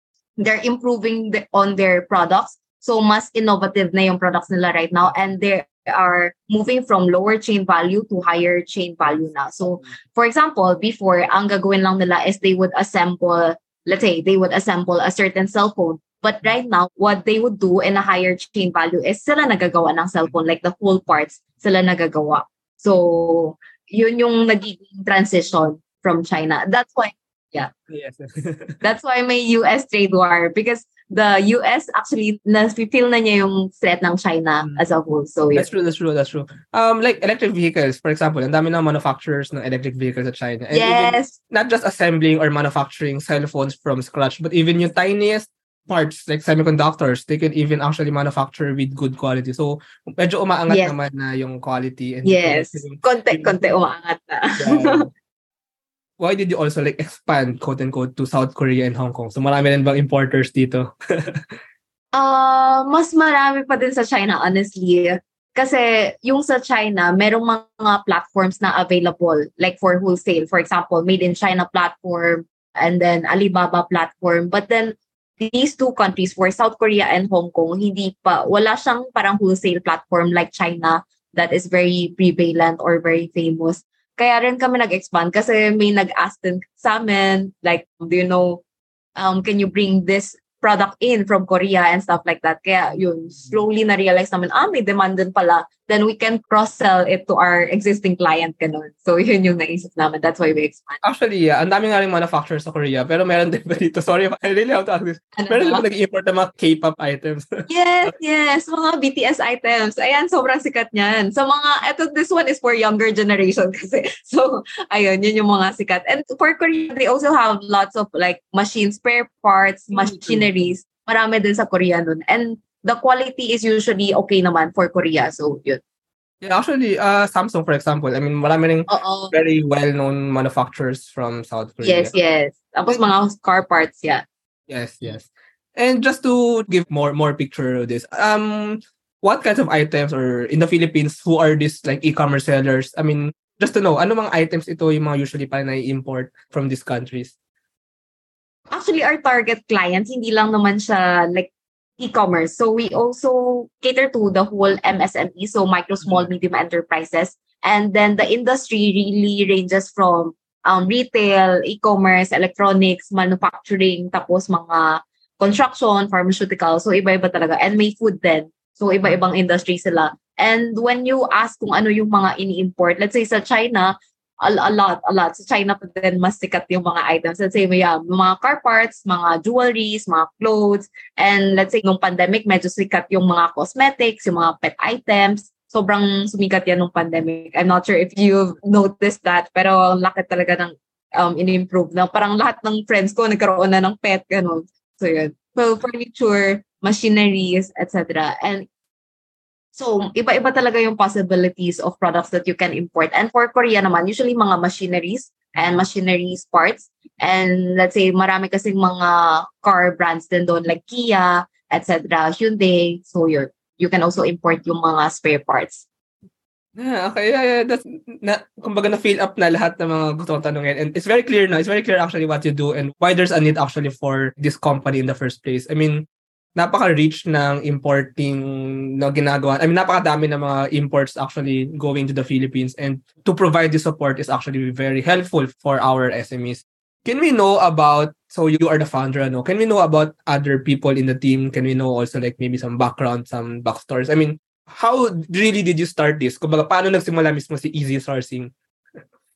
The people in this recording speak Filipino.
they're improving the, on their products. So mas innovative na yung products nila right now and they are moving from lower chain value to higher chain value na. So for example, before ang gagawin lang nila is they would assemble, let's say they would assemble a certain cell phone. But right now, what they would do in a higher chain value is sila nagagawa ng cellphone, like the whole parts, sila nagagawa. So, yun yung nagiging transition from China. That's why, Yes. that's why may US trade war because the US actually na-feel na niya yung threat ng China Mm. as a whole. So, yun. that's true, that's true, that's true. Um, like electric vehicles, for example, ang dami ng manufacturers ng electric vehicles sa China. And even Yes. not just assembling or manufacturing cell phones from scratch, but even yung tiniest parts like semiconductors, they can even actually manufacture with good quality. So, medyo umaangat Yes. naman na yung quality and Yes. Konti-konti umaangat na. Yeah. Why did you also like expand quote unquote to South Korea and Hong Kong? So marami rin bang importers dito? Ah, mas marami pa din sa China, honestly. Kasi yung sa China, merong mga platforms na available like for wholesale. For example, Made in China platform and then Alibaba platform. But then these two countries for South Korea and Hong Kong, hindi pa, wala siyang parang wholesale platform like China that is very prevalent or very famous. Kaya rin kami nag-expand kasi may nag-ask din sa amin, like, do you know, um, can you bring this product in from Korea and stuff like that. Kaya yun, slowly na-realize namin, ah, may demand din pala. Then we can cross-sell it to our existing client, ganun. So yun yung naisip namin. That's why we expand. Actually, yeah, ang dami nga rin manufacturers sa Korea, pero meron din ba dito? Sorry, I really have to ask this. Ano Meron din ba? nag-import ng mga K-pop items? Yes, yes. Mga BTS items. Ayan, sobrang sikat niyan. Sa mga, eto, this one is for younger generation kasi. So, ayun, yun yung mga sikat. And for Korea, they also have lots of like machine spare parts, Mm, machineries. Marami din sa Korea nun. And the quality is usually okay naman for Korea. So, yun. yeah, actually, uh, Samsung, for example, I mean, marami rin Oo. very well-known manufacturers from South Korea. Yes, yes. Tapos mga car parts, yeah. Yes, yes. And just to give more more picture of this, um, what kinds of items or in the Philippines, who are these like e-commerce sellers? I mean, just to know, ano mga items ito yung mga usually pa na-import from these countries? Actually, our target clients, hindi lang naman siya like e-commerce. So we also cater to the whole MSME, so micro, small, medium enterprises. And then the industry really ranges from um, retail, e-commerce, electronics, manufacturing, tapos mga construction, pharmaceutical. So iba-iba talaga. And may food din. So iba-ibang industry sila. And when you ask kung ano yung mga ini-import, let's say sa China, a, a lot, a lot. Sa China pa din mas sikat yung mga items. Let's say, may um, mga car parts, mga jewelries, mga clothes. And let's say, nung pandemic, medyo sikat yung mga cosmetics, yung mga pet items. Sobrang sumikat yan nung pandemic. I'm not sure if you've noticed that, pero laki talaga ng um, in-improve na. Parang lahat ng friends ko nagkaroon na ng pet, ganun. So, yun. So, furniture, machineries, etc. And So, iba-iba talaga yung possibilities of products that you can import. And for Korea naman, usually mga machineries and machineries parts. And let's say, marami kasing mga car brands din doon like Kia, etc. Hyundai. So, yun. You can also import yung mga spare parts. Yeah, okay. Yeah, yeah. That's, na, kumbaga na-fill up na lahat ng mga gusto kong tanongin. And it's very clear now. It's very clear actually what you do and why there's a need actually for this company in the first place. I mean, napaka-rich ng importing na ginagawa. I mean, napakadami ng mga imports actually going to the Philippines and to provide the support is actually very helpful for our SMEs. Can we know about, so you are the founder, no? Can we know about other people in the team? Can we know also like maybe some background, some backstories? I mean, how really did you start this? Kumbaga, paano nagsimula mismo si Easy Sourcing?